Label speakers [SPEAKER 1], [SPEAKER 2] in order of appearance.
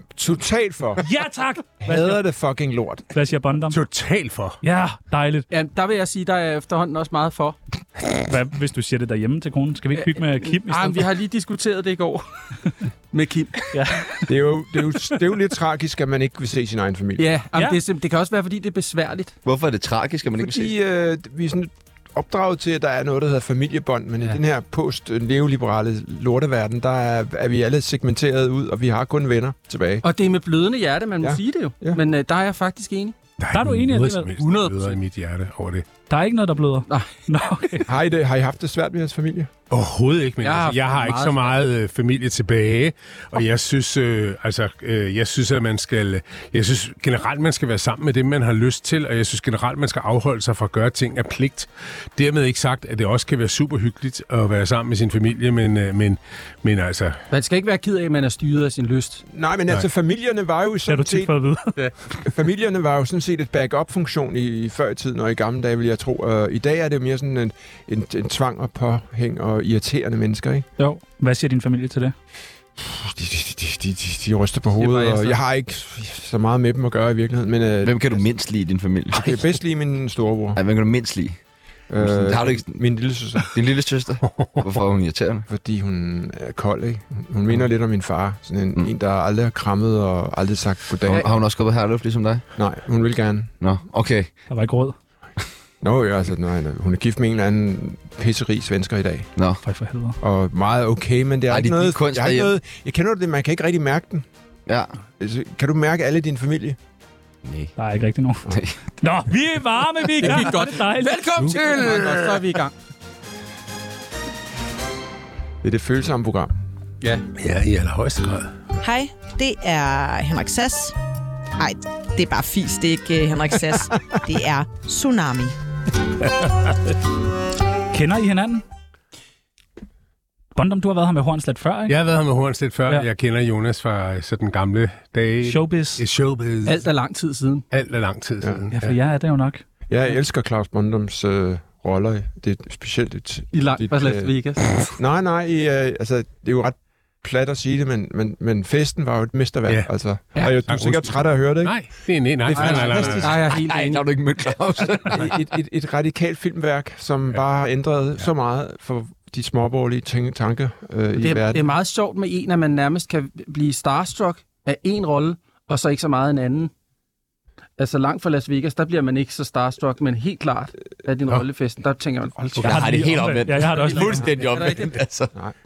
[SPEAKER 1] Totalt for.
[SPEAKER 2] Ja, tak! Hvad siger,
[SPEAKER 1] Hader det fucking lort.
[SPEAKER 2] hvad siger Bondam?
[SPEAKER 3] Totalt for.
[SPEAKER 2] Ja, dejligt.
[SPEAKER 4] Ja, der vil jeg sige, der er efterhånden også meget for.
[SPEAKER 2] Hvad, hvis du siger det derhjemme til konen? Skal vi ikke hygge med Kim i
[SPEAKER 4] Ej, Ah, men
[SPEAKER 2] stedet
[SPEAKER 4] vi har lige diskuteret det i går. med Kim.
[SPEAKER 1] Det er, jo, det, er jo, det er jo lidt tragisk, at man ikke vil se sin egen familie.
[SPEAKER 4] Ja, ja.
[SPEAKER 2] Ja.
[SPEAKER 4] Det, er sim- det kan også være, fordi det er besværligt.
[SPEAKER 5] Hvorfor er det tragisk, at man ikke vil se?
[SPEAKER 1] Fordi øh, vi er sådan opdraget til, at der er noget, der hedder familiebånd, men ja. i den her post-neoliberale lorteverden, der er, er vi alle segmenteret ud, og vi har kun venner tilbage.
[SPEAKER 4] Og det er med blødende hjerte, man må
[SPEAKER 1] Ja.
[SPEAKER 4] sige det jo.
[SPEAKER 1] Ja.
[SPEAKER 4] Men øh, der er jeg faktisk enig.
[SPEAKER 2] Der er du enig
[SPEAKER 3] noget
[SPEAKER 2] alligevel.
[SPEAKER 3] som helst
[SPEAKER 4] 100%.
[SPEAKER 3] bedre i mit hjerte over det.
[SPEAKER 2] Der er ikke noget, der bløder.
[SPEAKER 4] Nej.
[SPEAKER 2] Nå, okay.
[SPEAKER 1] Har I, det, har I haft det svært med jeres familie?
[SPEAKER 3] Overhovedet ikke, men
[SPEAKER 4] Jeg
[SPEAKER 3] jeg
[SPEAKER 4] har
[SPEAKER 3] har,
[SPEAKER 4] haft
[SPEAKER 3] altså, jeg har
[SPEAKER 4] meget
[SPEAKER 3] ikke så
[SPEAKER 4] svært.
[SPEAKER 3] meget øh, familie tilbage, og jeg synes, øh, altså, øh, jeg synes, at man skal, øh, jeg synes generelt, man skal være sammen med det, man har lyst til, og jeg synes generelt, man skal afholde sig fra at gøre ting af pligt. Dermed ikke sagt, at det også kan være super hyggeligt at være sammen med sin familie, men, øh, men, men altså,
[SPEAKER 4] Man skal ikke være ked af, at man er styret af sin lyst.
[SPEAKER 1] Nej, men Nej. altså familierne var jo
[SPEAKER 2] Det har du
[SPEAKER 1] sådan
[SPEAKER 2] tit
[SPEAKER 1] set, øh,
[SPEAKER 2] fået at vide.
[SPEAKER 1] familierne var jo sådan set et backup-funktion i, i før i tiden, og i gamle dage, vil jeg tro. Og I dag er det jo mere sådan en, en, en tvang og påhæng og irriterende mennesker, ikke?
[SPEAKER 2] Jo. Hvad siger din familie til det?
[SPEAKER 1] De, de, de, de, de, de ryster på
[SPEAKER 4] var
[SPEAKER 1] hovedet,
[SPEAKER 4] jeg
[SPEAKER 1] og
[SPEAKER 4] så.
[SPEAKER 1] jeg har ikke så meget med dem at gøre i virkeligheden, men øh,
[SPEAKER 5] Hvem kan du mindst lide i din familie?
[SPEAKER 1] det er bedst lige min storebror.
[SPEAKER 5] Ej, hvem kan du mindst lide?
[SPEAKER 1] Øh,
[SPEAKER 5] Øh, har du ikke
[SPEAKER 1] min lille søster.
[SPEAKER 5] din lille søster? Hvorfor er hun irriterende?
[SPEAKER 1] fordi hun er kold, ikke? Hun minder lidt om min far. Sådan en,
[SPEAKER 5] Mm.
[SPEAKER 1] mm. en der aldrig har krammet og aldrig sagt goddag.
[SPEAKER 5] Har, har hun også gået på herluft ligesom dig?
[SPEAKER 1] Nej, hun vil gerne.
[SPEAKER 5] Nå, okay.
[SPEAKER 2] Der var ikke råd.
[SPEAKER 1] Nå, jo, altså, nej, nej, hun er gift med en eller anden pisserig svensker i dag.
[SPEAKER 5] Nå.
[SPEAKER 2] For, for helvede.
[SPEAKER 1] Og meget okay, men det er
[SPEAKER 5] Ej,
[SPEAKER 1] ikke
[SPEAKER 5] det er din
[SPEAKER 1] noget...
[SPEAKER 5] kunst
[SPEAKER 1] jeg, har ikke
[SPEAKER 5] derhjemme.
[SPEAKER 1] noget jeg kender det, man kan ikke rigtig mærke den.
[SPEAKER 5] Ja.
[SPEAKER 1] Altså, kan du mærke alle i din familie?
[SPEAKER 5] Nej.
[SPEAKER 2] Der er ikke rigtig nogen.
[SPEAKER 5] Nej.
[SPEAKER 2] Nå, vi er varme, vi er i gang. Det er dejligt.
[SPEAKER 4] Velkommen til! Det er meget godt, så er vi i gang.
[SPEAKER 1] Det er det følsomme program.
[SPEAKER 3] ja, i allerhøjeste grad.
[SPEAKER 6] Hej, det er Henrik Sass. Nej, det er bare fis, det er ikke øh, Henrik Sass. det er Tsunami.
[SPEAKER 2] Kender I hinanden? Bondum, du har været her med Hornslet før, ikke?
[SPEAKER 3] Jeg har været her med Horns lidt før.
[SPEAKER 2] Ja.
[SPEAKER 3] Ja. Jeg kender Jonas fra øh, sådan gamle dage.
[SPEAKER 2] Showbiz.
[SPEAKER 3] Ja, Showbiz. Alt.
[SPEAKER 4] Alt er lang tid siden.
[SPEAKER 3] Alt er lang tid siden.
[SPEAKER 2] Ja, for jeg er det jo nok.
[SPEAKER 1] Jeg elsker Claus Bondums øh, roller. Det er specielt et...
[SPEAKER 4] I langt
[SPEAKER 1] Dit,
[SPEAKER 4] fra Las
[SPEAKER 1] øh,
[SPEAKER 4] Vegas.
[SPEAKER 1] Nej, nej, i, øh, altså, det er jo ret plat at sige det, men, men, men festen var jo et mesterværk.
[SPEAKER 3] Ja.
[SPEAKER 1] Ja. Altså,
[SPEAKER 4] Ja.
[SPEAKER 1] ja. Og jeg, du er
[SPEAKER 3] Tak,
[SPEAKER 1] sikkert
[SPEAKER 3] undskyld.
[SPEAKER 1] træt af at høre det, ikke?
[SPEAKER 3] Nej, det er, nej, nej,
[SPEAKER 1] Det er
[SPEAKER 3] nej, nej, nej, nej.
[SPEAKER 1] fantastisk.
[SPEAKER 4] Nej, jeg er helt
[SPEAKER 5] Nej,
[SPEAKER 4] enig.
[SPEAKER 5] der har du ikke mødt Claus.
[SPEAKER 1] et, et, et radikalt filmværk, som ja. bare ændrede ja. så meget for de småborgerlige tænke, tanker øh, i
[SPEAKER 4] Det er,
[SPEAKER 1] verden.
[SPEAKER 4] det er meget sjovt med en, at man nærmest kan blive starstruck af en rolle, og så ikke så meget en anden. Altså langt fra Las Vegas, der bliver man ikke så starstruck, men helt klart af din
[SPEAKER 3] Nå.
[SPEAKER 4] rollefesten, der tænker man, hold
[SPEAKER 5] Jeg
[SPEAKER 4] kæft,
[SPEAKER 5] har det
[SPEAKER 2] lige
[SPEAKER 5] helt omvendt.
[SPEAKER 2] Ja, jeg har det også. lige
[SPEAKER 5] Fuldstændig
[SPEAKER 4] Er der ikke
[SPEAKER 5] omvendt. Altså.